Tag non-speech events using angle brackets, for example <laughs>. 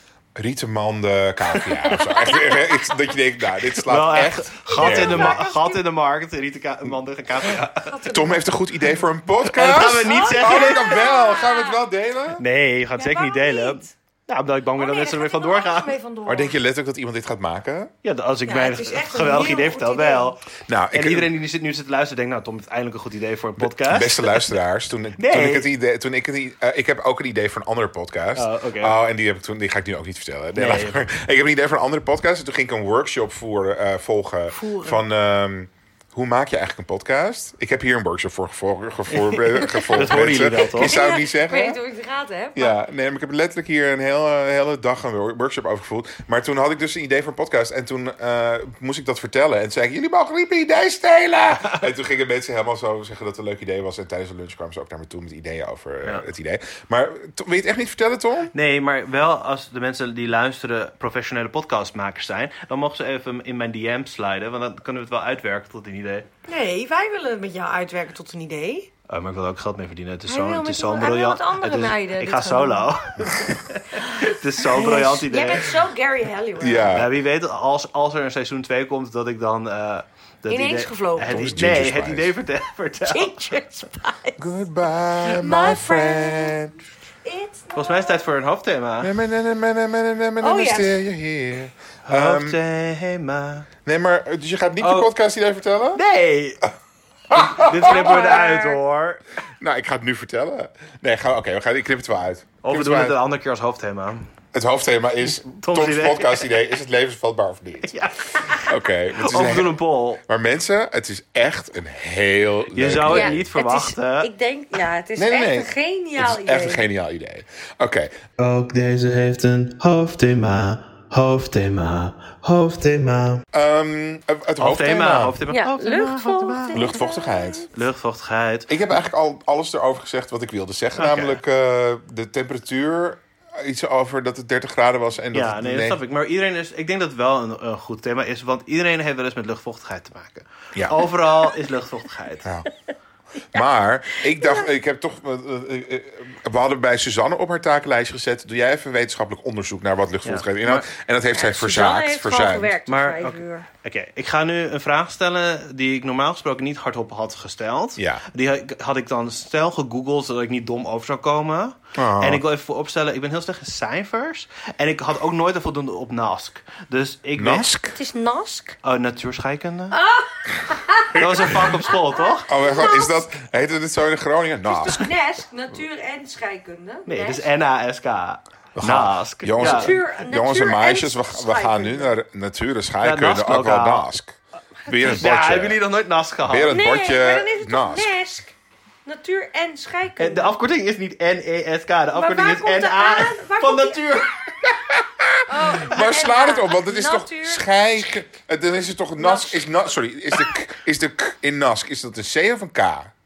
rietenmanden, cavia of zo. Echt, eh, <laughs> iets dat je denkt, nou, dit slaat Wel echt. echt. Gat in, de ma- Ja. gat in de markt. Rita Mandige KVA. Tom heeft een goed idee voor een En <laughs> dat podcast. gaan we niet Oh, zeggen. nee, dan wel. Gaan we het wel delen? Nee, je gaat het Ja, zeker niet waarom delen. niet? Nou, omdat ik bang ben Oh, dat nee, mensen er daar weer gaat vandoor iemand gaan. anders mee vandoor. Maar denk je letterlijk dat iemand dit gaat maken? Ja, als ik Ja, mij het is een echt een geweldig heel idee goed vertel, idee. wel. Nou, ik, En iedereen die zit, nu zit te luisteren denkt, nou Tom heeft eindelijk een goed idee voor een podcast. Beste luisteraars, toen, ik- Nee. toen ik het idee, toen ik het, i- eh, ik heb ook een idee voor een andere podcast. Oh, oké. en die heb ik toen, die ga ik nu ook niet vertellen. Nee, Nee, laat dat- maar. Ik heb een idee voor een andere podcast. En toen ging ik een workshop voeren, eh, volgen Voeren. van. ehm, hoe maak je eigenlijk een podcast? Ik heb hier een workshop voor <laughs> gevolgd. gevolgd Dat horen jullie wel, toch? Je zou het niet Ik weet zeggen. niet of ik het gaten heb. Ja, nee, maar ik heb letterlijk hier een hele, hele dag een wor- workshop over gevoeld. Maar toen had ik dus een idee voor een podcast. En toen eh, moest ik dat vertellen. En toen zei ik, jullie mogen niet mijn <laughs> idee stelen. en toen gingen mensen helemaal zo zeggen dat het een leuk idee was. En tijdens de lunch kwamen ze ook naar me toe met ideeën over eh, Ja. het idee. Maar Tom, wil je het echt niet vertellen, Tom? Nee, maar wel als de mensen die luisteren professionele podcastmakers zijn, dan mogen ze even in mijn DM sliden, want dan kunnen we het wel uitwerken tot een idee. Nee, wij willen het met jou uitwerken tot een idee. Oh, maar ik wil er ook geld mee verdienen. Het is Hij zo'n wil het is met zo'n iemand- hij wil briljant. met andere het is- meiden ik dit ga gaan doen. solo. <laughs> het is zo'n briljant idee. Jij bent zo Gary Halliwell. Ja, Ja. wie weet, als, als er een seizoen 2 komt, dat ik dan. eh dat Ineens idee- gevlogen. Het, Tom is idee- nee, Ginger het Spice. idee vertel. <laughs> vertel. Ginger Spice. My Goodbye, my friend. friend. It's Volgens mij is het tijd voor een hoofdthema. Na, na, na, na, na, na, na, na, na, Oh, ja. still you're here. Ehm, Hoofdthema. nee, maar dus je gaat niet je Oh. podcast idee vertellen? Nee! Dit knippen we eruit hoor. Nou, ik ga het nu vertellen. Nee, ga, oké, we gaan, ik knip het wel uit. Ik knip Of we doen wel het uit. een andere keer als hoofdthema. Het hoofdthema <laughs> is Tom's, idee. podcast idee. Is het levensvatbaar <laughs> of niet? Ja. Oké. het is Of we een- doen een poll. Maar mensen, het is echt een heel Je leuk zou idee. het niet verwachten. ik denk, ja, het is Nee, nee, echt nee. een geniaal Het is idee. echt een geniaal idee. Oké, Ook deze heeft een hoofdthema. Hoofdthema. Hoofdthema. ehm, het Hoofdthema. hoofdthema. Hoofdthema. ja, hoofdthema, luchtvocht. hoofdthema. Luchtvochtigheid. Luchtvochtigheid. Ik heb eigenlijk al alles erover gezegd wat ik wilde zeggen. Oké. Namelijk eh, de temperatuur. Iets over dat het 30 graden was en dat Ja, het... nee, dat snap ik. Maar iedereen is, ik denk dat het wel een, een goed thema is, want iedereen heeft wel eens met luchtvochtigheid te maken. Ja. Overal is luchtvochtigheid. Ja. Maar ik dacht, ik heb toch. eh, eh, eh, we hadden bij Suzanne op haar takenlijstje gezet. Doe jij even wetenschappelijk onderzoek naar wat luchtvochtigheid Ja, inhoudt? en dat heeft zij Suzanne verzaakt. heeft gewoon verzuimd. gewerkt tot Maar, vijf oké. uur. Oké, ik ga nu een vraag stellen die ik normaal gesproken niet hardop had gesteld. Ja. Die had ik- had ik dan snel gegoogeld zodat ik niet dom over zou komen. Oh. En ik wil even vooropstellen, ik ben heel slecht in cijfers. En ik had ook nooit een voldoende op NASC. Dus ik weet- Nask? Het is nask. Oh, natuurscheikunde. Oh. Dat was een vak op school, toch? Oh, mijn god, is dat. Heette het zo in Groningen? Dus Nask. Nest, natuur en scheikunde. Nee, het Nest. is N-A-S-K. NASC. Jongens, eh, ja. Natuur- jongens en natuur- meisjes, en we, we gaan nu naar natuur en scheikunde. Ja, Nask ook wel ook al. Nask. Weer een Ja, hebben bordje. jullie nog nooit NASC Weer gehad? een Nee, maar dan is bordje het toch Nask. nesk. Natuur en scheikunde. En Eh, De afkorting is niet N-E-S-K, de afkorting waar is komt de N-A A? Waar van komt die- natuur. Waar slaat het op? Want het is Natuur- toch scheikunde. Dan is het toch Nask. Is na, sorry, is de, k- is de k in Nask, is dat een C of een K?